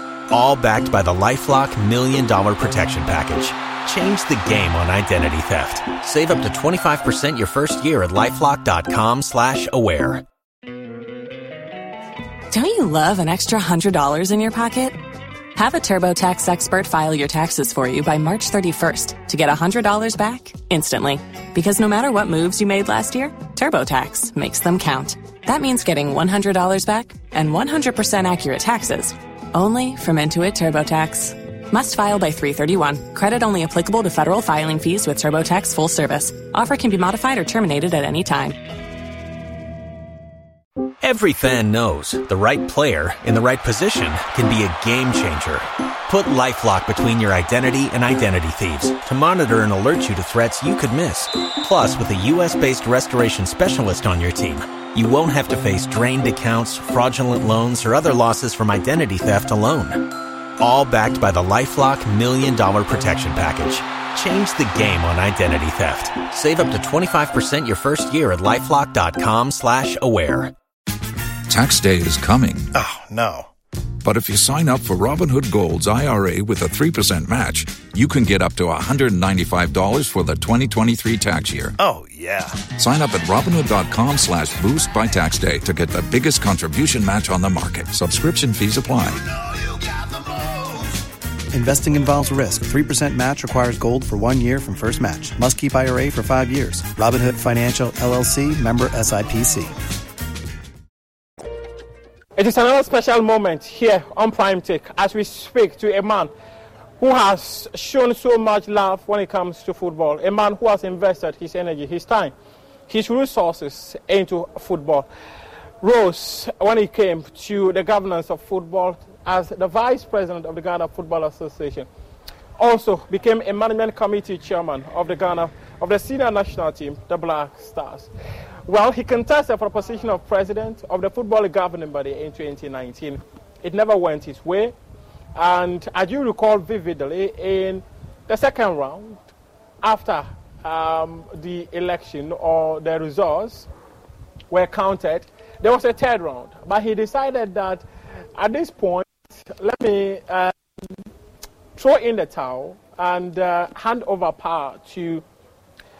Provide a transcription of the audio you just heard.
All backed by the LifeLock Million Dollar Protection Package. Change the game on identity theft. Save up to 25% your first year at LifeLock.com slash aware. Don't you love an extra $100 in your pocket? Have a TurboTax expert file your taxes for you by March 31st to get $100 back instantly. Because no matter what moves you made last year, TurboTax makes them count. That means getting $100 back and 100% accurate taxes only from Intuit TurboTax. Must file by 331. Credit only applicable to federal filing fees with TurboTax full service. Offer can be modified or terminated at any time. Every fan knows the right player in the right position can be a game changer. Put LifeLock between your identity and identity thieves to monitor and alert you to threats you could miss. Plus, with a U.S.-based restoration specialist on your team, you won't have to face drained accounts, fraudulent loans, or other losses from identity theft alone. All backed by the LifeLock Million Dollar Protection Package. Change the game on identity theft. Save up to 25% your first year at LifeLock.com slash aware. Tax day is coming. Oh, no. But if you sign up for Robinhood Gold's IRA with a 3% match, you can get up to $195 for the 2023 tax year. Oh, yeah. Sign up at Robinhood.com slash boost by tax day to get the biggest contribution match on the market. Subscription fees apply. Investing involves risk. 3% match requires gold for one year from first match. Must keep IRA for five years. Robinhood Financial LLC member SIPC. It is another special moment here on Prime Take as we speak to a man who has shown so much love when it comes to football, a man who has invested his energy, his time, his resources into football. Rose, when he came to the governance of football as the vice president of the Ghana Football Association, also became a management committee chairman of the Ghana of the senior national team, the Black Stars. Well, he contested for the position of president of the football governing body in 2019. It never went his way. And as you recall vividly, in the second round, after um, the election or the results were counted, there was a third round. But he decided that at this point, let me uh, throw in the towel and uh, hand over power to